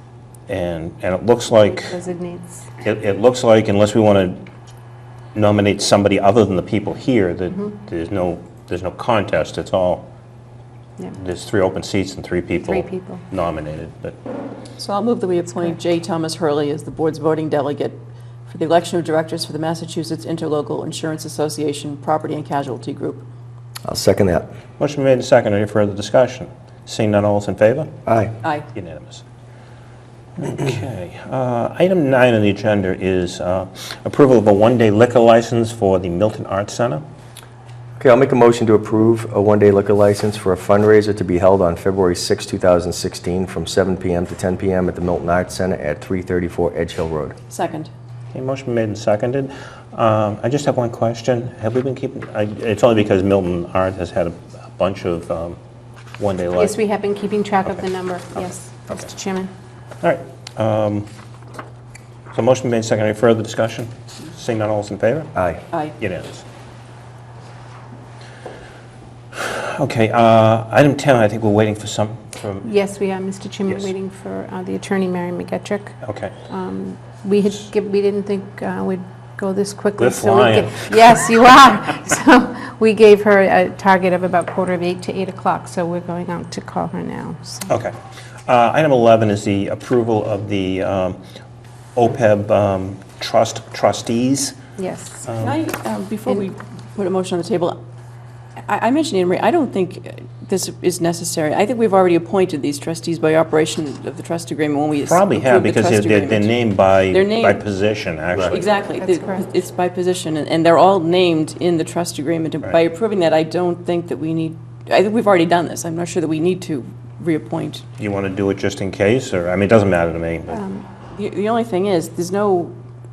And and it looks like, Designates. it it looks like unless we want to nominate somebody other than the people here, Mm-hmm. that there's no, there's no contest, it's all, Yeah. there's three open seats and three people Three people. nominated, but... So I'll move that we appoint J. Thomas Hurley as the board's voting delegate for the election of directors for the Massachusetts Interlocal Insurance Association Property and Casualty Group. I'll second that. Motion made and seconded. Any further discussion? Seeing none, all is in favor? Aye. Aye. Unanimous. Okay. uh, Item nine on the agenda is uh, approval of a one-day liquor license for the Milton Arts Center. Okay, I'll make a motion to approve a one-day liquor license for a fundraiser to be held on February 6, 2016, from 7 PM to 10 PM at the Milton Arts Center at 334 Edge Hill Road. Second. Okay, motion made and seconded. Um, I just have one question. Have we been keeping, I- it's only because Milton Arts has had a a bunch of um, one-day Yes, licenses. we have been keeping track of the number. Yes, Mr. Chairman. All right. um, So motion made and seconded. Any further discussion? Seeing none, all is in favor? Aye. Aye. It is. Okay, uh, item 10, I think we're waiting for some, from, Yes, we are, Mr. Chairman, Yes. waiting for uh, the attorney, Mary McGetrick. okay. Uh. We had, gi- we didn't think uh, we'd go this quickly. We're so we ga- flying. Yes, you are. So we gave her a target of about quarter of eight to eight o'clock, so we're going out to call her now. So Okay. Uh, Item 11 is the approval of the um, OPEB um, trust trustees. Uh, Yes. Can I, um, before we put a motion on the table, I I mentioned, Anne Marie, I don't think uh, this is necessary. I think we've already appointed these trustees by operation of the trust agreement when we Probably have, approved the because they're- trust they're they're agreement. named by, They're named. by position, actually. Exactly. That's The- correct. It's by position, and- and they're all named in the trust agreement. And By Right. approving that, I don't think that we need, I think we've already done this. I'm not sure that we need to reappoint. You want to do it just in case, or, I mean, it doesn't matter to me, but, The the only thing is, there's no,